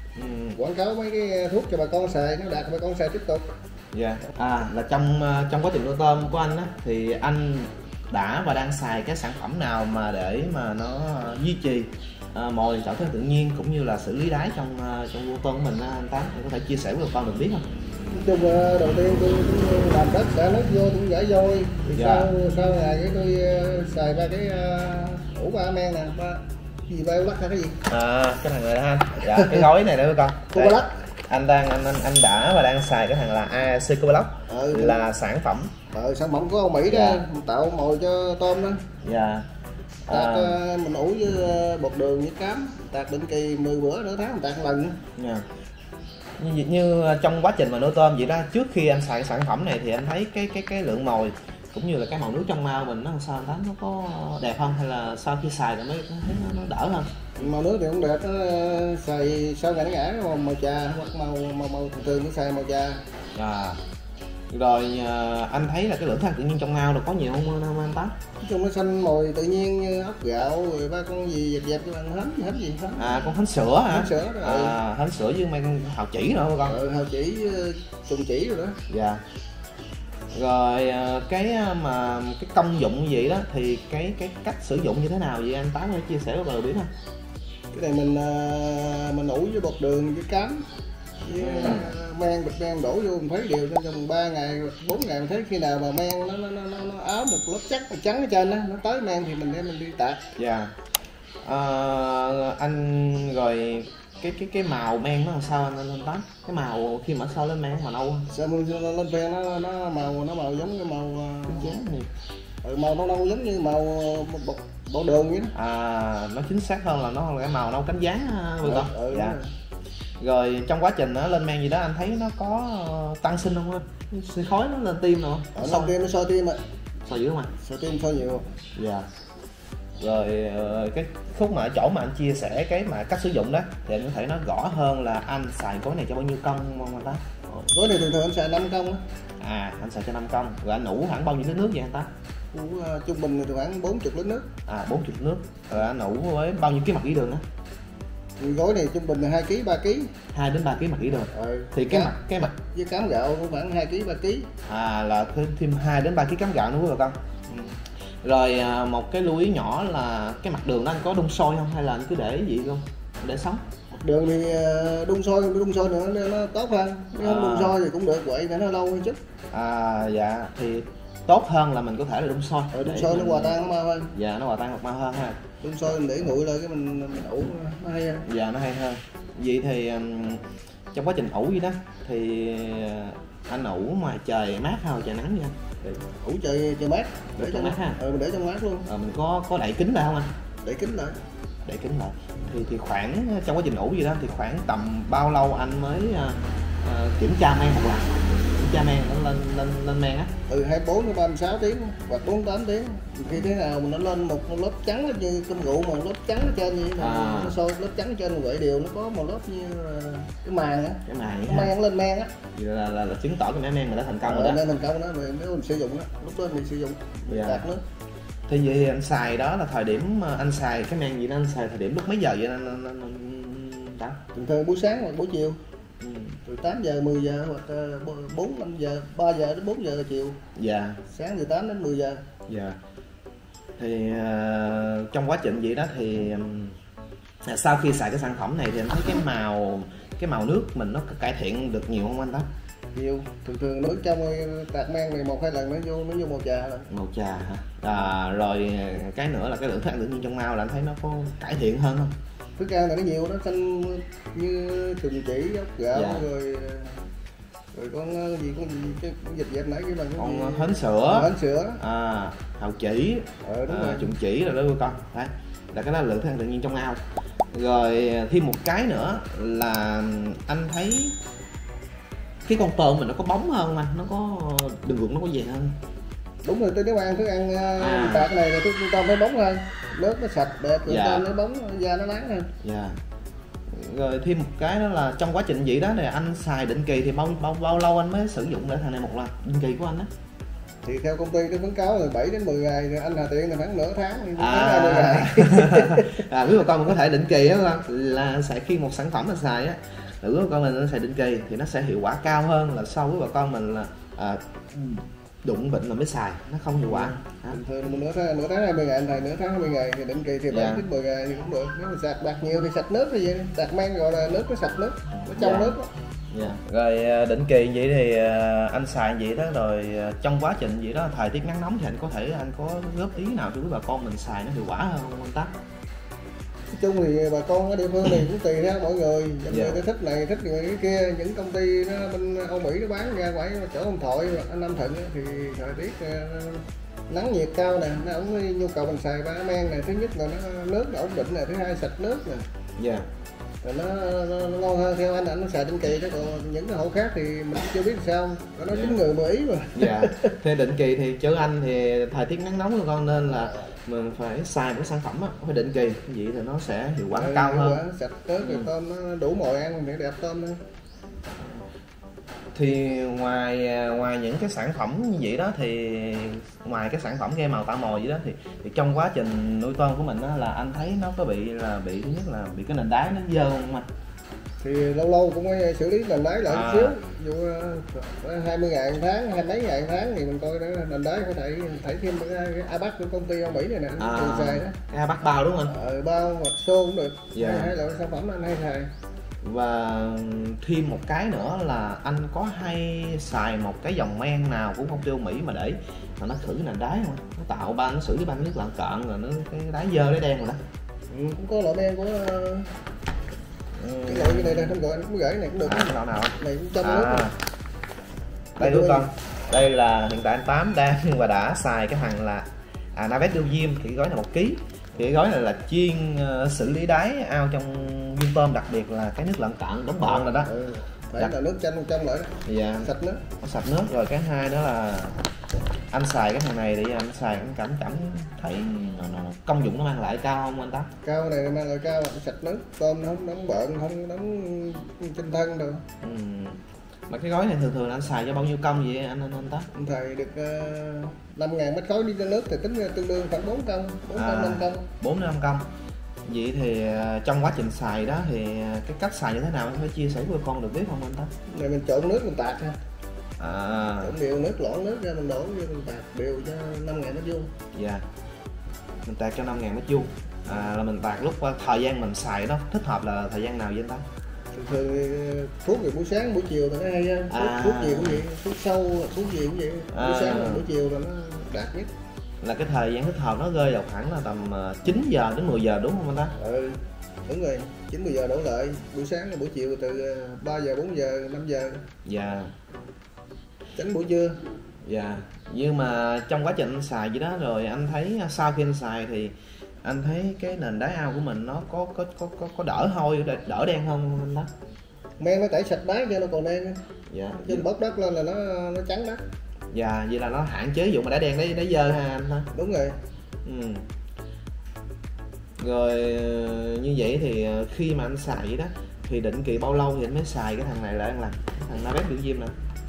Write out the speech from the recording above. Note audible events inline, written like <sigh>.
ừm, quảng cáo mấy cái thuốc cho bà con xài nó đạt bà con xài tiếp tục. Dạ. À là trong ờ, trong quá trình nuôi tôm của anh á thì anh đã và đang xài cái sản phẩm nào mà để mà nó duy trì ờ, mồi trở thành tự nhiên cũng như là xử lý đáy trong ờ, trong nuôi tôm của mình á anh Tám anh có thể chia sẻ với con được biết không? nói chung là đầu tiên tôi làm đất xả nước vô cũng giải vôi thì Dạ. sau sau ngày cái tôi ờ, xài ba cái ủ ba men nè ba gì ba lắc hay cái gì À, cái thằng này đó anh. Dạ, cái gói này bà con. cô ba lắc Anh đang anh, anh anh đã và đang xài cái thằng là AAC Cobalock ừ, là sản phẩm. ờ, sản phẩm của Âu Mỹ đó Dạ. mình tạo mồi cho tôm đó Dạ. tạt À, ờ, mình ủ với ờ, bột đường với cám tạt định kỳ 10 bữa nửa tháng tạt lần dạ. Như, như trong quá trình mà nuôi tôm vậy đó, trước khi anh xài cái sản phẩm này thì anh thấy cái cái cái lượng mồi cũng như là cái màu nước trong mao mình nó làm sao anh nó có đẹp không? Hay là sau khi xài thì mới thấy nó, nó đỡ hơn? Màu nước thì cũng đẹp nó ờ, xài sau ngày nó ngã màu, màu trà hoặc màu màu màu thường thường nó xài màu trà à. rồi à, anh thấy là cái lượng thức ăn tự nhiên trong mao là có nhiều không anh anh tám nói chung nó xanh mồi tự nhiên như ốc gạo rồi ba con gì dẹp dẹp cho bạn hết hết gì hết. À con thánh sữa hả? Thánh sữa ừ. à, thánh sữa với mấy con hào chỉ nữa con? Ờ, hào chỉ ờ, trùng chỉ rồi đó. Dạ rồi à, cái à, mà cái công dụng gì đó thì cái cái cách sử dụng như thế nào vậy anh? Tám có thể chia sẻ với bà biết không? Cái này mình ờ, mình ủ với bột đường với cám. Với Ừ. ờ, men bịch men đổ vô mình thấy đều trong vòng 3 ngày 4 ngày mình thấy khi nào mà men nó nó nó, nó, nó áo một lớp chắc trắng ở trên đó nó tới men thì mình đem mình đi tạt. Dạ. À, anh rồi cái cái cái màu men nó làm sao anh anh tám cái màu khi mà sâu lên men màu nâu không? sao lên lên phen nó nó màu nó màu giống cái màu ờ, chán thì ừ, màu nâu nâu giống như màu bột bột đường vậy đó. À nó chính xác hơn là nó là cái màu nâu cánh gián à, bà con ừ, dạ. rồi. trong quá trình nó lên men gì đó anh thấy nó có ờ, tăng sinh không anh? Khói nó lên tim nữa sau tim nó soi tim ạ. Soi dữ không anh? Soi tim soi nhiều. Dạ rồi ờ, cái khúc mà chỗ mà anh chia sẻ cái mà cách sử dụng đó thì anh có thể nói rõ hơn là anh xài gói này cho bao nhiêu công không anh ta? Gói này thường thường anh xài 5 công á. À anh xài cho 5 công. Rồi anh ủ khoảng bao nhiêu lít nước vậy anh ta? Ủ, ờ, trung bình thì khoảng 40 lít nước. À 40 lít nước. Rồi anh ủ với bao nhiêu ký mặt ký đường đó Thì gói này trung bình là 2 kg 3 kg 2 đến 3 ký mặt ký đường. Ừ. thì cái Cá- mặt cái mặt với cám gạo khoảng 2 kg 3 kg à là thêm thêm 2 đến 3 ký cám gạo nữa bà con rồi à, một cái lưu ý nhỏ là cái mặt đường đó anh có đun sôi không? Hay là anh cứ để gì không để sống? Đường thì ờ, đun sôi đun sôi nữa nó, nó tốt hơn. Nếu không À. đun sôi thì cũng được vậy để nó lâu hơn chút. À dạ. Thì tốt hơn là mình có thể là đun sôi. Rồi đun sôi nó hòa tan mau hơn. Dạ nó hòa tan ngọt mau hơn ha. Đun sôi mình để nguội lại cái mình mình ủ nó hay hơn. Dạ nó hay hơn. Vậy thì trong quá trình ủ vậy đó thì anh ủ ngoài trời mát hay trời nắng vậy anh Để ủ trời trời mát Để trong mát ha. ừ, mình để trong mát luôn. Ờ, mình có có đậy kính lại không anh? Để kính lại. Đậy kính lại. Thì thì khoảng trong quá trình ủ gì đó thì khoảng tầm bao lâu anh mới uh, kiểm tra men một lần tra men nó lên lên lên men á từ 24 đến 36 tiếng hoặc 48 tiếng khi thế nào mà nó lên một lớp trắng như cơm rượu mà một lớp trắng ở trên như À. nó sôi lớp trắng trên vậy đều nó có một lớp như cái màng á cái mày cái men lên men á vậy là, là là chứng tỏ cái men mình đã thành công rồi Ờ, đó nên thành công đó rồi nếu mình sử dụng đó lúc đó mình sử dụng mình Dạ. tạt nước thì vậy thì anh xài đó là thời điểm anh xài cái men gì đó anh xài thời điểm lúc mấy giờ vậy anh, anh, anh, anh, anh, thường thường buổi sáng hoặc buổi chiều Ừ. từ 8 giờ 10 giờ hoặc ờ, 4 5 giờ 3 giờ đến 4 giờ chiều. Dạ. Sáng từ 8 đến 10 giờ. Dạ. Thì ờ, trong quá trình vậy đó thì à, sau khi xài cái sản phẩm này thì anh thấy cái màu cái màu nước mình nó cải thiện được nhiều không anh ta nhiều. Thường thường nước trong tạt men này một hai lần nó vô nó vô màu trà rồi màu trà hả? À, rồi cái nữa là cái lượng thức ăn tự nhiên trong mao là anh thấy nó có cải thiện hơn không thức ăn là nó nhiều nó xanh như trùng chỉ ốc gạo Dạ. rồi rồi con ờ, gì con gì cái con dịch dẹp nãy cái bằng còn gì? hến sữa. Hến sữa. À, hào chỉ. Ờ đúng à, rồi. trùng chỉ rồi đó cô con. Đấy là cái đó là lượng thức ăn tự nhiên trong ao. Rồi thêm một cái nữa là anh thấy cái con tôm mình nó có bóng hơn anh? Nó có đường ruột nó có dày hơn đúng rồi tôi nếu ăn thức ăn À. à. này là thức tôm phải bóng hơn nước nó sạch đẹp rồi Dạ. tôm nó bóng da nó nắng hơn dạ. Rồi thêm một cái đó là trong quá trình vậy đó thì anh xài định kỳ thì bao bao bao lâu anh mới sử dụng để thằng này một lần? Định kỳ của anh á? Thì theo công ty nó khuyến cáo là 7 đến 10 ngày thì anh Hà Tiện là khoảng nửa tháng thì à, tháng 20 ngày. <laughs> À quý bà con mình có thể định kỳ á không là xài khi một sản phẩm mình xài á là quý bà con mình nó xài định kỳ thì nó sẽ hiệu quả cao hơn là so với bà con mình là à, đụng bệnh là mới xài nó không hiệu quả bình thường nửa tháng nửa tháng 20 ngày anh thầy nửa tháng 20 ngày thì định kỳ thì 7 Dạ. đến 10 ngày thì cũng được nếu mà sạc bạc nhiều thì sạch nước thì vậy sạc men gọi là nước nó sạch nước nó trong Dạ. nước đó. Dạ. Rồi à, định kỳ vậy thì à, anh xài vậy đó rồi à, trong quá trình vậy đó thời tiết nắng nóng thì anh có thể anh có góp ý nào cho quý bà con mình xài nó hiệu quả hơn không anh Tắc? Chung thì bà con ở địa phương thì cũng tùy theo mọi người những Dạ. người thích này thích người cái kia những công ty nó bên Âu Mỹ nó bán ra ngoài chỗ ông Thội anh Nam Thuận thì thời tiết ờ, nắng nhiệt cao nè nó ổng nhu cầu mình xài ba men này thứ nhất là nó nước nó ổn định nè thứ hai sạch nước nè Dạ. rồi nó, nó, nó ngon hơn theo anh anh nó xài định kỳ đó còn những cái hộ khác thì mình chưa biết sao nó nói Dạ. chính người mười ý mà Dạ. Thế định kỳ thì chứ anh thì thời tiết nắng nóng con nên là mình phải xài một sản phẩm á, phải định kỳ vậy thì nó sẽ hiệu quả Rồi, cao hơn. sạch rồi Ừ. tôm nó đủ mồi ăn thì đẹp tôm nữa Thì ngoài à, ngoài những cái sản phẩm như vậy đó thì ngoài cái sản phẩm game màu tạo mồi vậy đó thì, thì trong quá trình nuôi tôm của mình đó là anh thấy nó có bị là bị thứ nhất là bị cái nền đáy nó dơ không anh? Thì lâu lâu cũng phải xử lý nền đáy lại À. xíu. Ví dụ ờ, 20 ngàn tháng hai mấy ngàn tháng thì mình coi đó nền đáy có thể thảy thêm cái, abac của công ty Âu Mỹ này nè À, thường xài đó. Bắt bao đúng không anh? ờ, bao hoặc xô cũng được. Dạ. hai, hai loại sản phẩm anh hay xài. Và thêm một cái nữa là anh có hay xài một cái dòng men nào của công ty Âu Mỹ mà để mà nó khử nền đáy không? Nó tạo ba nó xử lý ban nước lạng cạn rồi nó cái đáy dơ đáy đen rồi đó. Ừ, cũng có loại men của ờ, cái loại cái này này không gọi anh cũng gửi này cũng được. À, nào nào. Này cũng trong nước à, này. đây đúng không đây là hiện tại anh tám đang <laughs> và đã xài cái thằng là à, Navet Diêm thì gói là một ký. Thì cái gói này là chuyên ờ, xử lý đáy ao trong viên tôm đặc biệt là cái nước lạng cạn đóng bợn rồi đó. Ừ. Dạ. là nước chanh trong lại đó. Dạ. Sạch nước. Sạch nước rồi cái hai đó là anh xài cái thằng này thì anh xài anh cảm cảm thấy nó, nó, công dụng nó mang lại cao không anh tám cao này mang lại cao sạch nước tôm nó không đóng bợn không đóng trên thân đâu. Ừ. mà cái gói này thường thường là anh xài cho bao nhiêu công vậy anh anh, anh tám Anh thầy được uh, 5 ngàn mét khối đi trên nước thì tính ra tương đương khoảng 4 công 4 À. công 5 công bốn đến năm công. Vậy thì ờ, trong quá trình xài đó thì ờ, cái cách xài như thế nào? Anh phải chia sẻ với con được biết không anh tám này mình trộn nước mình tạt ha à. Trộn đều nước loãng nước ra mình đổ vô mình tạt đều cho 5 ngàn mét vuông. Dạ. Mình tạt cho 5 ngàn mét vuông. À, là mình tạt lúc thời gian mình xài nó thích hợp là thời gian nào vậy anh tám thường thường thì thuốc thì buổi sáng buổi chiều là nó hay thuốc, À. thuốc gì cũng vậy thuốc sâu thuốc gì cũng vậy. Buổi À. sáng và buổi chiều là nó đạt nhất. Là cái thời gian thích hợp nó rơi vào khoảng là tầm ờ, 9 giờ đến 10 giờ đúng không anh ta? ừ đúng rồi. 90 giờ đổ lại. Buổi sáng và buổi chiều từ ờ, 3 giờ 4 giờ 5 giờ. Dạ, tránh buổi trưa dạ. Nhưng mà trong quá trình anh xài vậy đó rồi anh thấy sau khi anh xài thì anh thấy cái nền đáy ao của mình nó có có có có, có đỡ hôi đỡ đen hơn không anh ta? men nó tẩy sạch đáy cho nó còn đen. Dạ. chứ bớt đất lên là nó nó trắng đất Dạ, vậy là nó hạn chế vụ mà đá đen đáy đáy dơ ha anh ha. đúng rồi Ừ. Rồi ờ, như vậy thì ờ, khi mà anh xài vậy đó thì định kỳ bao lâu thì anh mới xài cái thằng này lại anh làm cái thằng Navet biểu diêm nè